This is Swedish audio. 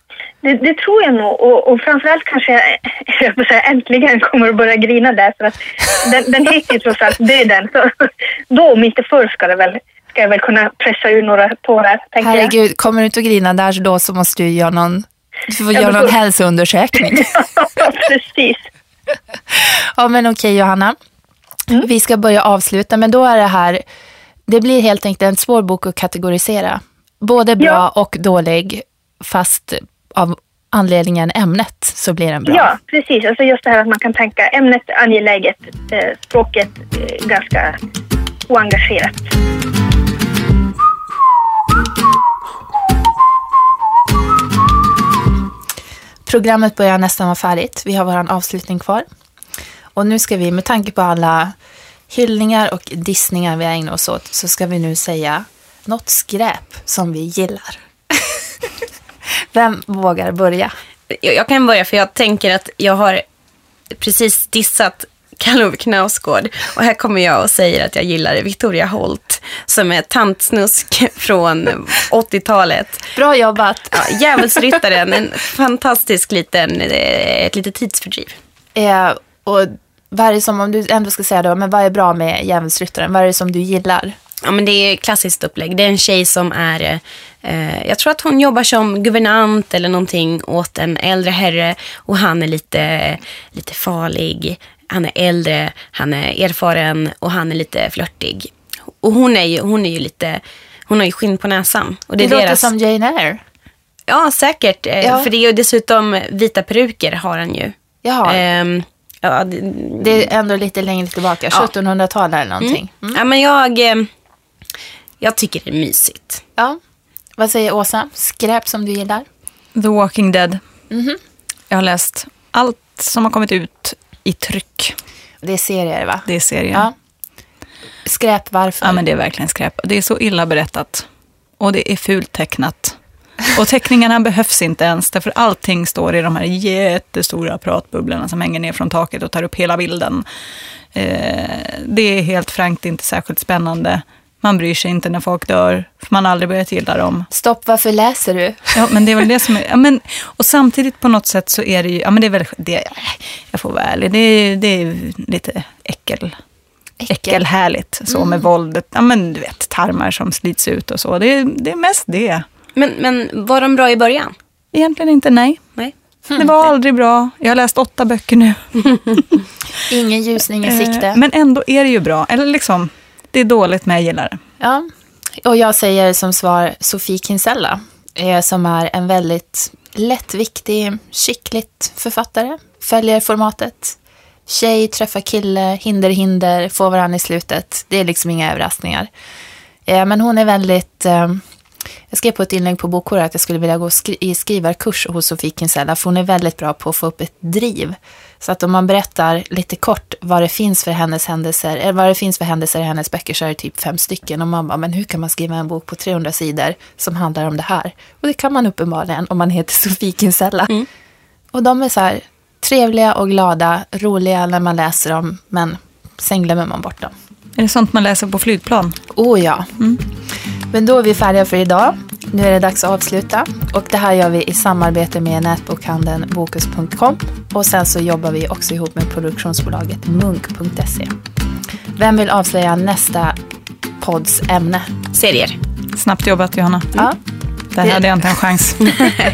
Det, det tror jag nog och, och framförallt kanske jag, jag säga, äntligen kommer att börja grina där för att den, den heter ju trots allt Döden. Så då om inte förr ska, det väl, ska jag väl kunna pressa ur några tårar tänker jag. Herregud, kommer du inte att grina där då så måste du göra någon, du får göra får- hälsoundersökning. Precis. Ja men okej Johanna, Mm. vi ska börja avsluta men då är det här, det blir helt enkelt en svår bok att kategorisera. Både bra Ja. och dålig, fast av anledningen ämnet så blir den bra. Ja, precis. Alltså just det här att man kan tänka ämnet angeläget, eh, språket eh, ganska oengagerat. Programmet börjar nästan vara färdigt. Vi har vår avslutning kvar. Och nu ska vi, med tanke på alla hyllningar och dissningar vi har ägnat oss åt, så ska vi nu säga något skräp som vi gillar. Vem vågar börja? Jag, jag kan börja för jag tänker att jag har precis dissat Karl-Ove Knausgård och här kommer jag och säger att jag gillar Victoria Holt som är tantsnusk från 80-talet. Bra jobbat! Ja, Djävulsryttaren, en fantastisk liten, eh, ett litet tidsfördriv. Eh, och vad är det som, om du ändå ska säga då, men vad är bra med Djävulsryttaren? Vad är det som du gillar? Ja, men det är klassiskt upplägg. Det är en tjej som är, eh, jag tror att hon jobbar som guvernant eller någonting åt en äldre herre och han är lite, lite farlig. Han är äldre, han är erfaren och han är lite flörtig. Och hon är ju, hon är ju lite, hon har ju skinn på näsan. Och det Det, är låter deras, som Jane Eyre. Ja, säkert. Eh, Ja. För det är ju dessutom vita peruker har han ju. Jaha, Ehm, ja, det, det är ändå lite längre tillbaka, Ja. 1700-tal eller någonting. Mm. ja, men jag, eh, jag tycker det är mysigt. Ja. Vad säger Åsa? Skräp som du gillar? The Walking Dead. Mhm. Jag har läst allt som har kommit ut i tryck. Det är serier va? Det är serien. Ja. Skräp varför? Ja, men det är verkligen skräp. Det är så illa berättat. Och det är fult tecknat. Och teckningarna behövs inte ens, därför allting står i de här jättestora pratbubblorna som hänger ner från taket och tar upp hela bilden. Eh, det är helt frankt inte särskilt spännande. Man bryr sig inte när folk dör, för man har aldrig börjat gilla dem. Stopp, varför läser du? Ja, men det är väl det som är... Ja, men, och samtidigt på något sätt så är det ju... Ja, men det är väl... Det, jag får vara ärlig, det är, det är lite äckel. Äckelhärligt, så med våldet. Ja, men du vet, tarmar som slits ut och så. Det, är- det är mest det. Men, men var de bra i början? Egentligen inte nej. Nej. Det var aldrig bra. Jag har läst åtta böcker nu. Ingen ljusning i sikte. Eh, Men ändå är det ju bra. Eller liksom, det är dåligt men jag gillar det. Ja. Och jag säger som svar Sofie Kinsella, eh, som är en väldigt lättviktig, skickligt författare. Följer formatet. Tjej träffar kille, hinder, hinder, får varandra i slutet. Det är liksom inga överraskningar. Eh, Men hon är väldigt... eh, Jag skrev på ett inlägg på Bokhora att jag skulle vilja gå skri- i skrivarkurs hos Sofie Kinsella, för hon är väldigt bra på att få upp ett driv. Så att om man berättar lite kort vad det finns för hennes händelser, eller vad det finns för händelser i hennes böcker så är det typ fem stycken. Och man bara, men hur kan man skriva en bok på 300 sidor som handlar om det här? Och det kan man uppenbarligen om man heter Sofie Kinsella. Och de är så här trevliga och glada, roliga när man läser dem, men sen glömmer man bort dem. Är det sånt man läser på flygplan? Oh ja. Men då är vi färdiga för idag. Nu är det dags att avsluta. Och det här gör vi i samarbete med nätbokhandeln Bokus.com. Och sen så jobbar vi också ihop med produktionsbolaget Munk.se. Vem vill avslöja nästa podds ämne? Serier. Snabbt jobbat Johanna. Ja, Där hade jag inte en chans.